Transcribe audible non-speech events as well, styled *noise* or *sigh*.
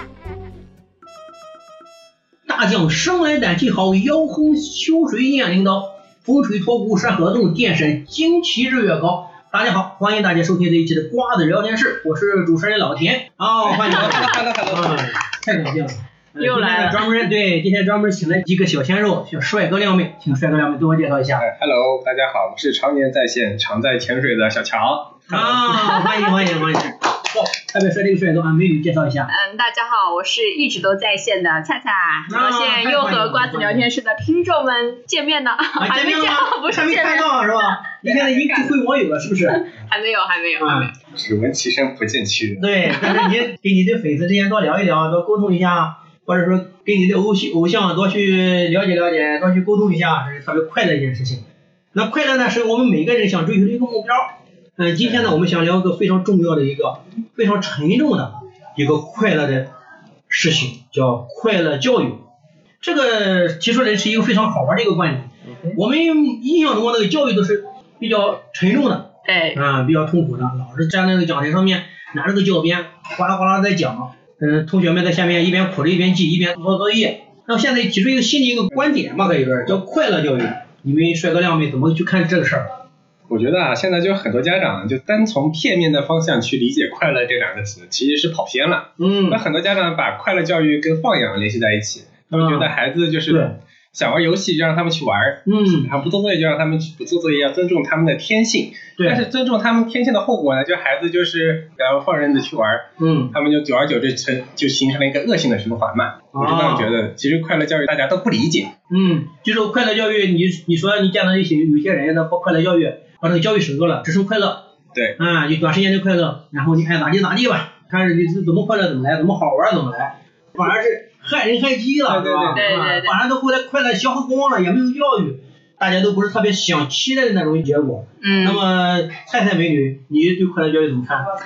大将生来胆气好，腰轰秋水一眼灵刀，风吹驼骨山河动，电闪旌旗日月高。大家好，欢迎大家收听这一期的瓜子聊天室，我是主持人老田。啊，欢迎 hello hello，啊，太感谢了。呃又来了今天专门对，今天专门请了一个小鲜肉，小帅哥靓妹，请帅哥靓妹自我介绍一下。哎，Hello，大家好，我是常年在线、常在潜水的小乔。啊，欢迎欢迎 *laughs* 欢迎！哦，特别帅这个帅哥，俺美女介绍一下。嗯，大家好，我是一直都在线的恰恰，啊很高兴又和瓜子聊天室的听众们见面呢，啊， *laughs* 还见没面见了吗？不还是没见看面，到是吧？你看已经互为网友了，是不是？还没有，还没啊有，还没有。只闻其声不见其人。对，但是你给你的粉丝之间多聊一聊，多沟通一下，或者说跟你的偶像偶像多去了解了解，多去沟通一下，这是特别快乐的一件事情。那快乐呢，是我们每个人想追求的一个目标。嗯，今天呢，我们想聊一个非常重要的一个非常沉重的一个快乐的事情，叫快乐教育。这个提出来是一个非常好玩的一个观点。我们印象中的那个教育都是比较沉重的，对，啊，比较痛苦的，老是站在那个讲台上面拿着个教鞭，哗啦哗啦在讲，嗯，同学们在下面一边苦着一边记，一边做作业。那现在提出一个新的一个观点吧，可以说是叫快乐教育。你们帅哥靓妹怎么去看这个事儿？我觉得啊，现在就有很多家长就单从片面的方向去理解“快乐”这两个词，其实是跑偏了。嗯那很多家长把快乐教育跟放养联系在一起，他们觉得孩子就啊对是想玩游戏就让他们去玩儿，嗯，然后不做作业就让他们去不做作业，要尊重他们的天性。对，但是尊重他们天性的后果呢，就孩子就是然后放任的去玩儿，嗯，他们就久而久之成就形成了一个恶性的循环嘛。我就这样觉得，其实快乐教育大家都不理解。嗯，就是快乐教育，你你说你见到一些有些人呢，不快乐教育，把那个教育收住了，只剩快乐。对。啊，就短时间的快乐，然后你爱咋地咋地吧，看是你是怎么快乐怎么来，怎么好玩怎么来，反而是害人害己了，对是吧？对对啊对对反而到后来快乐消耗光了，也没有教育，大家都不是特别想期待的那种结果。那嗯，么，菜菜美女，你对快乐教育怎么看？